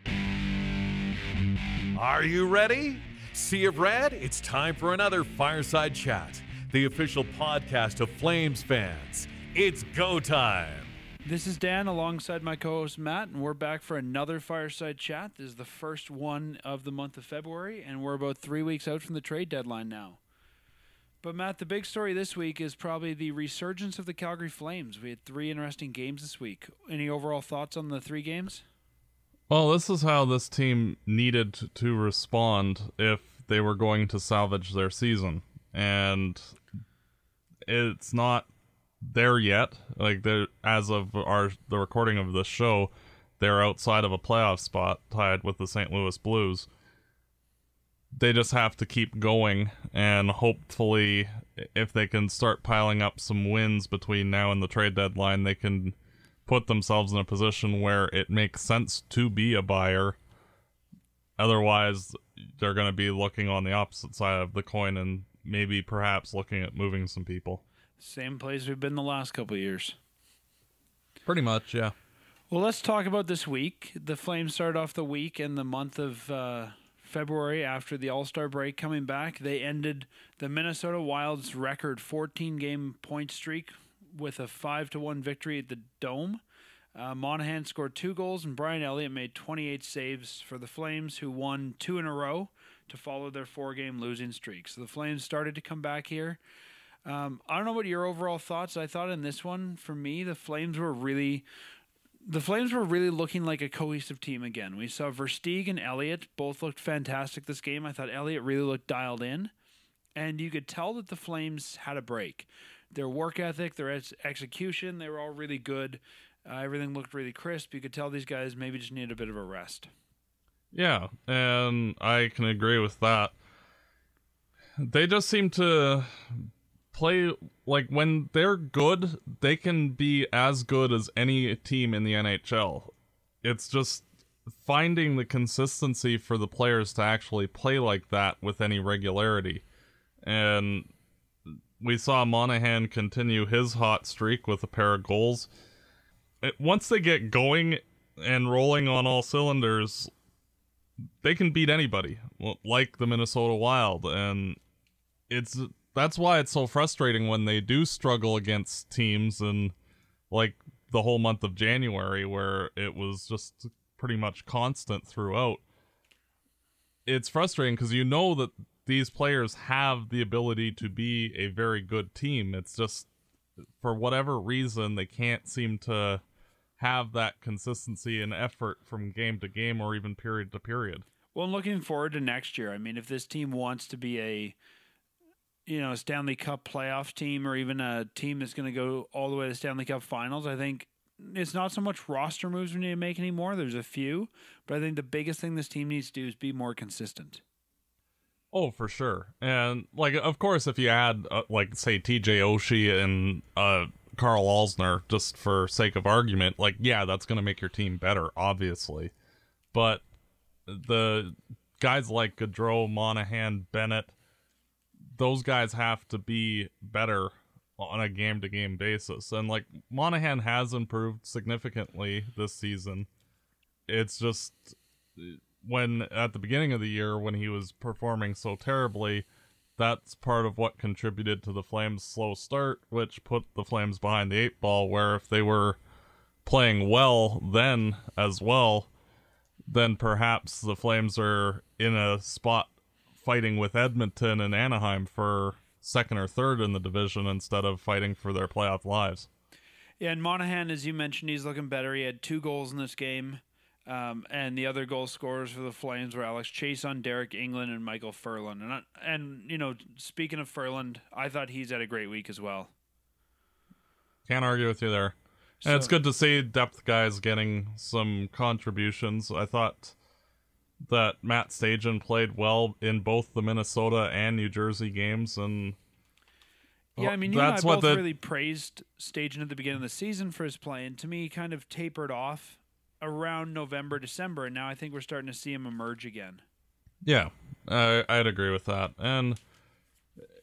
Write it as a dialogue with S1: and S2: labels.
S1: Are you ready? Sea of Red, it's time for another Fireside Chat, the official podcast of Flames fans. It's go time.
S2: This is Dan alongside my co host Matt, and we're back for another fireside chat. This is the first one of the month of February, and we're about three weeks out from the trade deadline now. But, Matt, the big story this week is probably the resurgence of the Calgary Flames. We had three interesting games this week. Any overall thoughts on the three games?
S3: Well, this is how this team needed to respond if they were going to salvage their season. And it's not there yet. Like they're as of our the recording of this show, they're outside of a playoff spot, tied with the St. Louis Blues. They just have to keep going, and hopefully, if they can start piling up some wins between now and the trade deadline, they can put themselves in a position where it makes sense to be a buyer. Otherwise, they're going to be looking on the opposite side of the coin and maybe perhaps looking at moving some people.
S2: Same place we've been the last couple of years.
S3: Pretty much, yeah.
S2: Well, let's talk about this week. The Flames started off the week in the month of uh, February after the All Star break coming back. They ended the Minnesota Wild's record 14 game point streak with a 5 to 1 victory at the Dome. Uh, Monahan scored two goals, and Brian Elliott made 28 saves for the Flames, who won two in a row to follow their four game losing streak. So the Flames started to come back here. Um, I don't know what your overall thoughts. I thought in this one, for me, the Flames were really, the Flames were really looking like a cohesive team again. We saw Versteeg and Elliott both looked fantastic this game. I thought Elliott really looked dialed in, and you could tell that the Flames had a break. Their work ethic, their ex- execution, they were all really good. Uh, everything looked really crisp. You could tell these guys maybe just needed a bit of a rest.
S3: Yeah, and I can agree with that. They just seem to play like when they're good, they can be as good as any team in the NHL. It's just finding the consistency for the players to actually play like that with any regularity. And we saw Monahan continue his hot streak with a pair of goals. It, once they get going and rolling on all cylinders, they can beat anybody, like the Minnesota Wild. And it's that's why it's so frustrating when they do struggle against teams and like the whole month of January where it was just pretty much constant throughout. It's frustrating because you know that these players have the ability to be a very good team. It's just for whatever reason they can't seem to have that consistency and effort from game to game or even period to period.
S2: Well, I'm looking forward to next year. I mean, if this team wants to be a you know, Stanley Cup playoff team or even a team that's going to go all the way to Stanley Cup finals, I think it's not so much roster moves we need to make anymore. There's a few, but I think the biggest thing this team needs to do is be more consistent.
S3: Oh, for sure. And like of course if you add uh, like say TJ Oshie and uh Karl Alzner just for sake of argument, like yeah, that's going to make your team better obviously. But the guys like Gaudreau, Monahan, Bennett, those guys have to be better on a game to game basis. And like Monahan has improved significantly this season. It's just when at the beginning of the year when he was performing so terribly, that's part of what contributed to the Flames' slow start, which put the Flames behind the eight ball. Where if they were playing well then as well, then perhaps the Flames are in a spot fighting with Edmonton and Anaheim for second or third in the division instead of fighting for their playoff lives.
S2: Yeah, and Monahan, as you mentioned, he's looking better. He had two goals in this game. Um, and the other goal scorers for the Flames were Alex Chase on Deryk Engelland and Michael Ferland. And, I, and you know, speaking of Ferland, I thought he's had a great week as well.
S3: Can't argue with you there. And so, it's good to see depth guys getting some contributions. I thought that Matt Stajan played well in both the Minnesota and New Jersey games, and
S2: yeah, I mean, you that's and I both the... really praised Stajan at the beginning of the season for his play, and to me, he kind of tapered off around November, December, and now I think we're starting to see him emerge again.
S3: Yeah, I, I'd agree with that. And